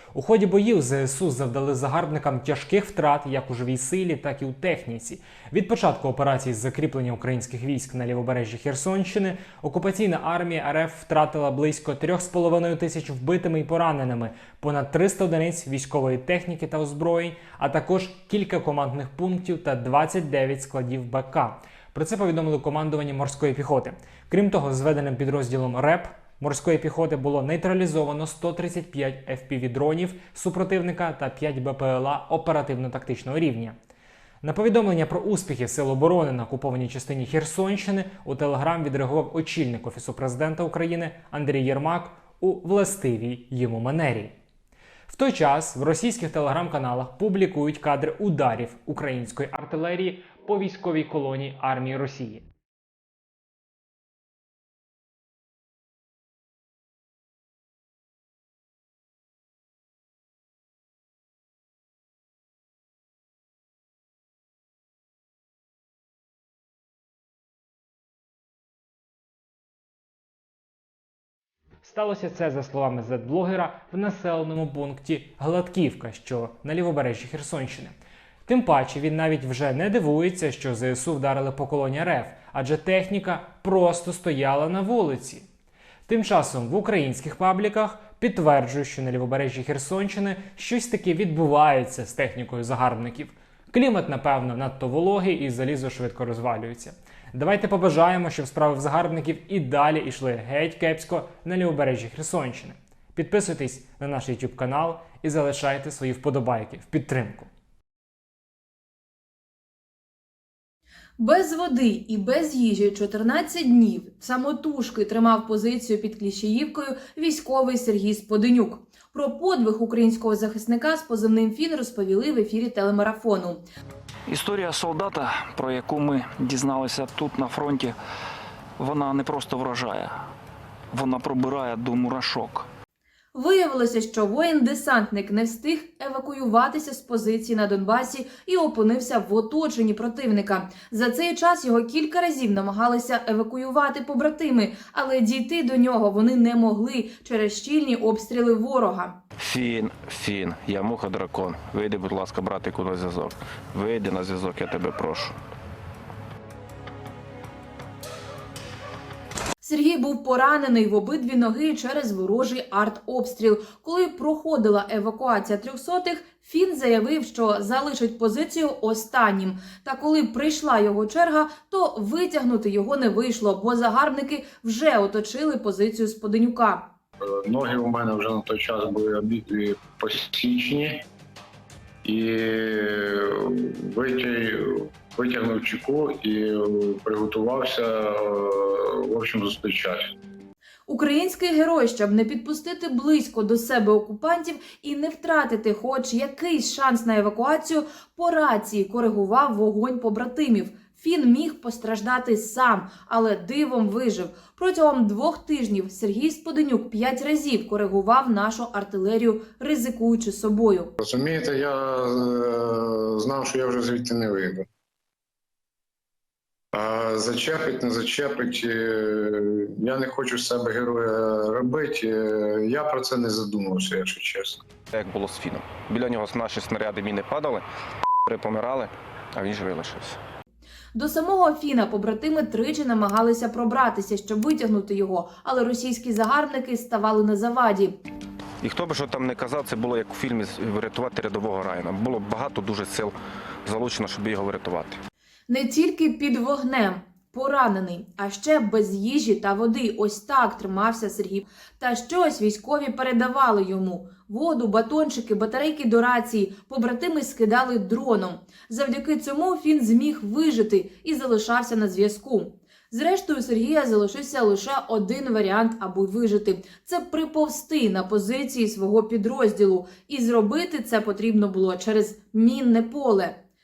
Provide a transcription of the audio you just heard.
У ході боїв ЗСУ завдали загарбникам тяжких втрат як у живій силі, так і у техніці. Від початку операції з закріплення українських військ на лівобережжі Херсонщини окупаційна армія РФ втратила близько 3,5 тисяч вбитими і пораненими, понад 300 одиниць військової техніки та озброєнь, а також кілька командних пунктів та 29 складів БК. Про це повідомили командування морської піхоти. Крім того, зведеним підрозділом РЕП морської піхоти було нейтралізовано 135 FPV-дронів супротивника та 5 БПЛА оперативно-тактичного рівня. На повідомлення про успіхи Сил оборони на окупованій частині Херсонщини у Телеграм відреагував очільник Офісу президента України Андрій Єрмак у властивій йому манері. В той час в російських телеграм-каналах публікують кадри ударів української артилерії по військовій колонії армії Росії. Сталося це, за словами зет-блогера, в населеному пункті Гладківка, що на лівобережжі Херсонщини. Тим паче він навіть вже не дивується, що ЗСУ вдарили по колоні РФ, адже техніка просто стояла на вулиці. Тим часом в українських пабліках підтверджують, що на лівобережжі Херсонщини щось таке відбувається з технікою загарбників. Клімат, напевно, надто вологий і залізо швидко розвалюється. Давайте побажаємо, щоб справи в загарбників і далі йшли геть кепсько на лівобережжі Херсонщини. Підписуйтесь на наш YouTube канал і залишайте свої вподобайки в підтримку. Без води і без їжі 14 днів самотужки тримав позицію під Кліщеївкою військовий Сергій Споденюк. Про подвиг українського захисника з позивним Фін розповіли в ефірі телемарафону. Історія солдата, про яку ми дізналися тут на фронті, вона не просто вражає, вона пробирає до мурашок. Виявилося, що воїн-десантник не встиг евакуюватися з позиції на Донбасі і опинився в оточенні противника. За цей час його кілька разів намагалися евакуювати побратими, але дійти до нього вони не могли через щільні обстріли ворога. Фін, фін, я муха дракон. Вийди, будь ласка, братику на зв'язок. Вийди на зв'язок, я тебе прошу. Сергій був поранений в обидві ноги через ворожий артобстріл. Коли проходила евакуація трьохсотих, Фін заявив, що залишить позицію останнім. Та коли прийшла його черга, то витягнути його не вийшло, бо загарбники вже оточили позицію Споденюка. Ноги у мене вже на той час були обидві посічені і витягнув чеку і приготувався е, в общем зустрічати. Український герой, щоб не підпустити близько до себе окупантів і не втратити хоч якийсь шанс на евакуацію, по рації коригував вогонь побратимів. Фін міг постраждати сам, але дивом вижив. Протягом двох тижнів Сергій Споденюк п'ять разів коригував нашу артилерію, ризикуючи собою. Розумієте, я е, знав, що я вже звідти не вийду. А зачепить, не зачепить. е, Я не хочу з себе героя робити. е, Я про це не задумався, якщо чесно. Як було з фіном. Біля нього наші снаряди міни падали, помирали, а він живий лишився. До самого Фіна побратими тричі намагалися пробратися, щоб витягнути його, але російські загарбники ставали на заваді. І хто би що там не казав, це було як у фільмі врятувати рядового Райана. Було багато дуже сил залучено, щоб його врятувати. Не тільки під вогнем, поранений, а ще без їжі та води. Ось так тримався Сергій. Та щось військові передавали йому: воду, батончики, батарейки до рації. Побратими скидали дроном. Завдяки цьому він зміг вижити і залишався на зв'язку. Зрештою, Сергія залишився лише один варіант, аби вижити: це приповзти на позиції свого підрозділу, і зробити це потрібно було через мінне поле.